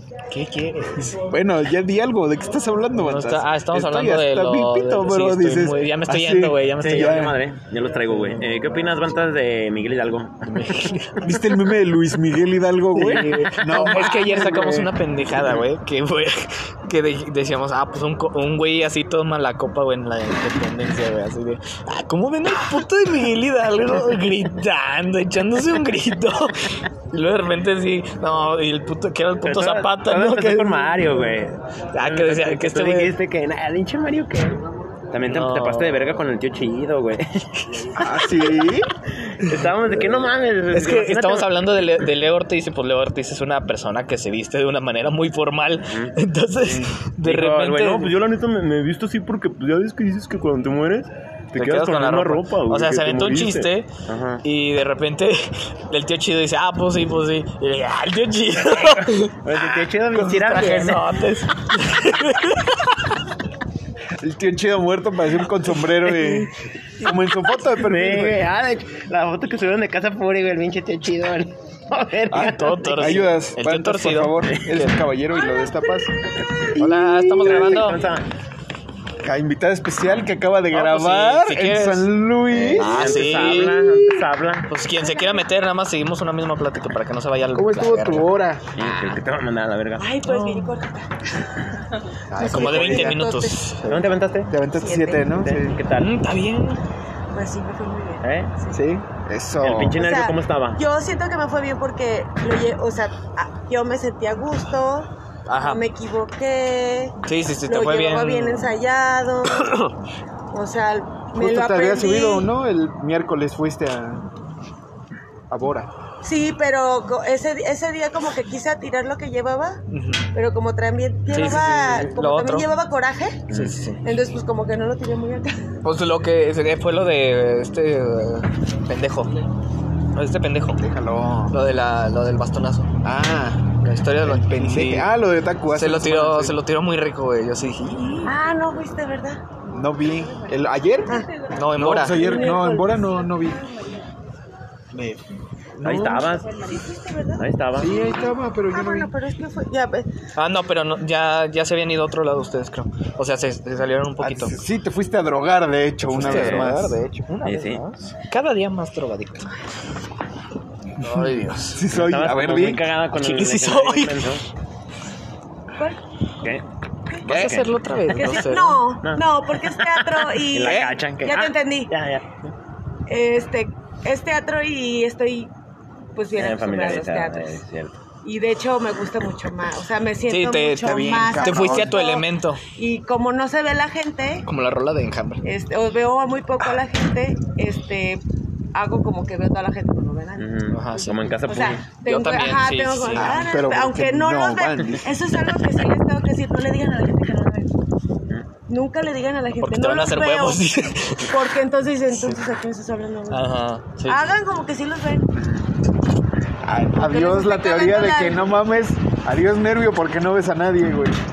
¿Qué quieres? Bueno, ya di algo. ¿De qué estás hablando, No Batas? está- ah, estamos Estoy hablando de hasta lo- pipito, de- sí, bro, estoy dices, Ah, muy- ya me estoy así. yendo, güey, ya me Sí, estoy ya, yendo. vale madre. Ya los traigo, güey. Eh, ¿Qué opinas, Bantas, de Miguel Hidalgo? ¿Viste el meme de Luis Miguel Hidalgo, güey? No, es que ayer mames, sacamos güey. una pendejada, güey, que fue que de- decíamos, ah, pues un, co- un güey así toma la copa, güey, en la independencia, güey, así de, ah, ¿cómo ven al puto de Miguel Hidalgo gritando, echándose un grito? Y luego de repente así, no, y el puto, que era el puto Todo- Zapata, todo ¿no? empezó Que, con Mario, güey. ah, que decía, que este Tú güey, dijiste que, nada, el hinche Mario, ¿qué? También te, No. te pasaste de verga con el tío chido, güey. Ah, sí. Estábamos de que no mames. Es que imagínate- estamos hablando de, Le- de Leo Ortiz y pues Leo Ortiz es una persona que se viste de una manera muy formal. Entonces, de Dijo, repente... güey, no, pues yo la neta me, me he visto así porque pues, ya ves que dices que cuando te mueres te, te quedas, con, la misma ropa, güey. O sea, que se te aventó un moriste. chiste Ajá. y de repente el tío chido dice, ah, pues sí, pues sí. Y le dice, ah, el tío chido. Oye, te he chido ¿eh? Con sus mis tirajes. trajezotes. El tío chido muerto parece un con sombrero y... Como en su foto de perfil, güey. la foto que subieron de casa pobre, güey, el pinche tío chido. Ah, todo torcido. Ayudas, El tío Bantas, torcido. por favor. Eres un caballero y lo destapas. Hola, estamos grabando. La invitada especial que acaba de Ah, pues sí, grabar si en quieres. San Luis. Ah, sí. Habla, antes habla. Pues quien se quiera meter, nada más seguimos una misma plática para que no se vaya al. ¿Cómo estuvo Ah, la tu verga. hora? Creo Ah. que te va a mandar a la verga. Ay, pues bien cortita. Ay, Ah, Como de 20 minutos. ¿Dónde te aventaste? Te aventaste siete, ¿no? ¿Qué Sí. Mm, tal? Está bien. Pues sí, me fue muy bien. ¿Eh? Sí. Eso. El pinche O nervio, sea, ¿cómo estaba? Yo siento que me fue bien porque, lo lle- o sea, a- yo me sentí a gusto, Ajá. no me equivoqué, Sí, Ah. sí, sí, te lo fue llevaba bien. bien. ensayado, o sea, me lo Justo te aprendí. había subido, ¿no? El miércoles fuiste a... A Bora. Sí, pero co- ese, ese día como que quise tirar lo que llevaba, Ujú. pero como también sí, llevaba, sí, sí. como Lo también otro. llevaba coraje, Sí, sí, sí. entonces pues como que no lo tiré muy acá. Mm. Pues lo que se- fue lo de este eh, pendejo. Lo de Este pendejo. Déjalo. Lo, de la, lo del bastonazo. Ah, La historia de los pendejo. Ah, lo de Taku. hace se lo dos tiró, semanas, se lo tiró muy rico, güey. Yo sí dije. Ah, no fuiste, ¿verdad? sí. No vi. El, ¿Ayer? No, en No, Bora. pues ayer, no, en Bora no, no vi. Ahí estabas. Sí fuiste, ¿verdad? Ahí estaba. Sí, ahí estaba, pero yo Ah, no vi. bueno, pero es que fue, ya, ves, Ah, no, pero no, ya, ya se habían ido a otro lado ustedes, creo. O sea, se, se salieron un poquito. Ah, sí, te fuiste a drogar, de hecho, una fuiste a vez drogar, más. de hecho. Sí, sí. Cada día más drogadicto. Ay, Dios. Sí, soy. Estabas A ver, como di. muy cagada con Ah, el chile, sí legendario soy. inmenso. ¿cuál? ¿Qué? ¿Vas a hacerlo otra vez? Que sí- sé. no, No. no, porque es teatro y... Y Eh, la cachan. que- Ya te Ah, entendí. Ya, ya. Este, es teatro y estoy pues bien Eh, acostumbrada a los Familiarizada, teatros. es cierto. Y de hecho me gusta mucho más, o sea, me siento Sí, te, mucho te, vi- más. a te fuiste a tu gusto. elemento. Y como no se ve la gente, Como la rola de enjambre. este, o veo a muy poco a la gente, este, hago como que veo a toda la gente cuando ven a nadie. Ujú. Ajá, sí. Como en casa O pública. sea, tengo, también, ajá, sí, tengo sí, como- sí. ah, Ah, pero aunque porque no, no los vean. van. Eso es algo que sí les tengo que decir. No le digan a la gente que no los ven. Nunca le digan a la gente Porque te no van a los hacer veo, huevos, dice. Porque entonces, entonces, ¿a quién estás hablando? Ajá. Sí. Hagan como que sí los ven. Ay, Ah, Adiós la esté teoría de cagando que la- no mames. Adiós nervio porque no ves a nadie, güey.